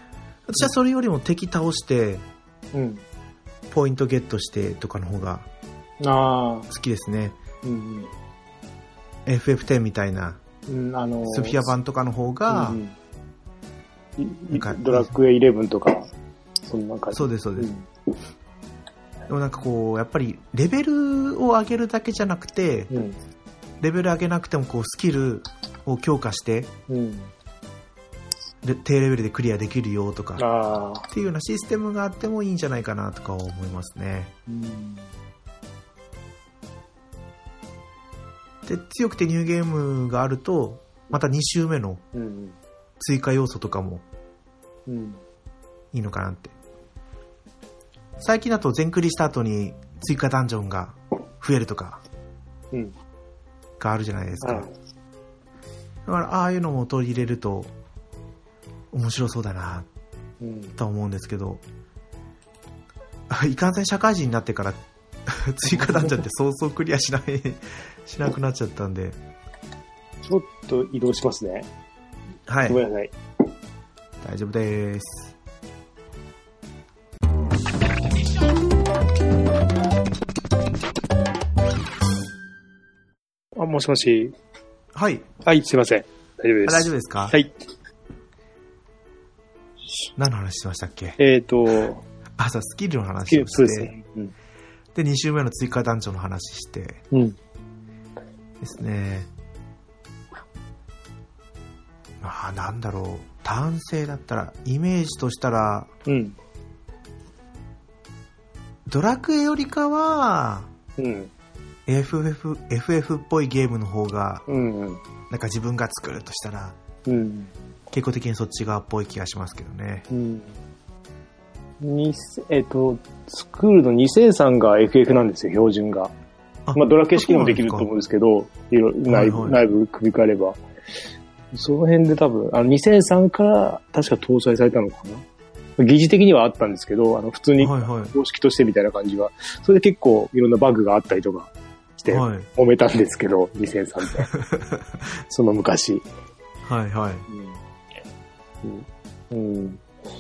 私はそれよりも敵倒してい。うん。ポイントゲットしてとかの方があ好あ、きですねうん。 FF10 みたいなうん、あのースフィア版とかの方が、うんいなんかドラクエ11とか、そんな感じ。そうでですそうです、でもなんかこうやっぱりレベルを上げるだけじゃなくてうん。レベル上げなくてもこうスキルを強化してうん。で低レベルでクリアできるよとかああ。っていうようなシステムがあってもいいんじゃないかなとか思いますねうん。で強くてニューゲームがあるとまた2周目のうん。追加要素とかもうん。いいのかなって最近だと全クリした後に追加ダンジョンが増えるとかうん。があるじゃないですあかあだからああいうのも取り入れると面白そうだなうん。とは思うんですけど あいかんせん社会人になってから 追加ダンジョンってそうそうクリアしない しなくなっちゃったんでちょっと移動しますね。はいごめんなさい。大丈夫ですあ、もしもし。はいはい、すいません。大丈夫です。大丈夫ですかはい。何の話しましたっけえっ、ー、と、あ、そう、スキルのス話キをルして、そうですね。うん。で、2周目の追加団長の話して、でうん。すね。まあ、なんだろう。男性だったら、イメージとしたら、うん。ドラクエよりかは、うん。 FF、FF っぽいゲームの方が、うん。なんか自分が作るとしたら、うん。結構的にそっち側っぽい気がしますけどね。うん。にえっ、と、スクールの2003が FF なんですよ、標準が。あ まあ、ドラ形式でもできると思うんですけど、いろいろ内部、はいは内部組み替えれば。その辺で多分、あの、2003から確か搭載されたのかな疑似的にはあったんですけど、あの、普通にはいは公式としてみたいな感じは、それで結構いろんなバグがあったりとかして、い。はい。揉めたんですけど、2003って。 その昔。はいはい。うん。うん。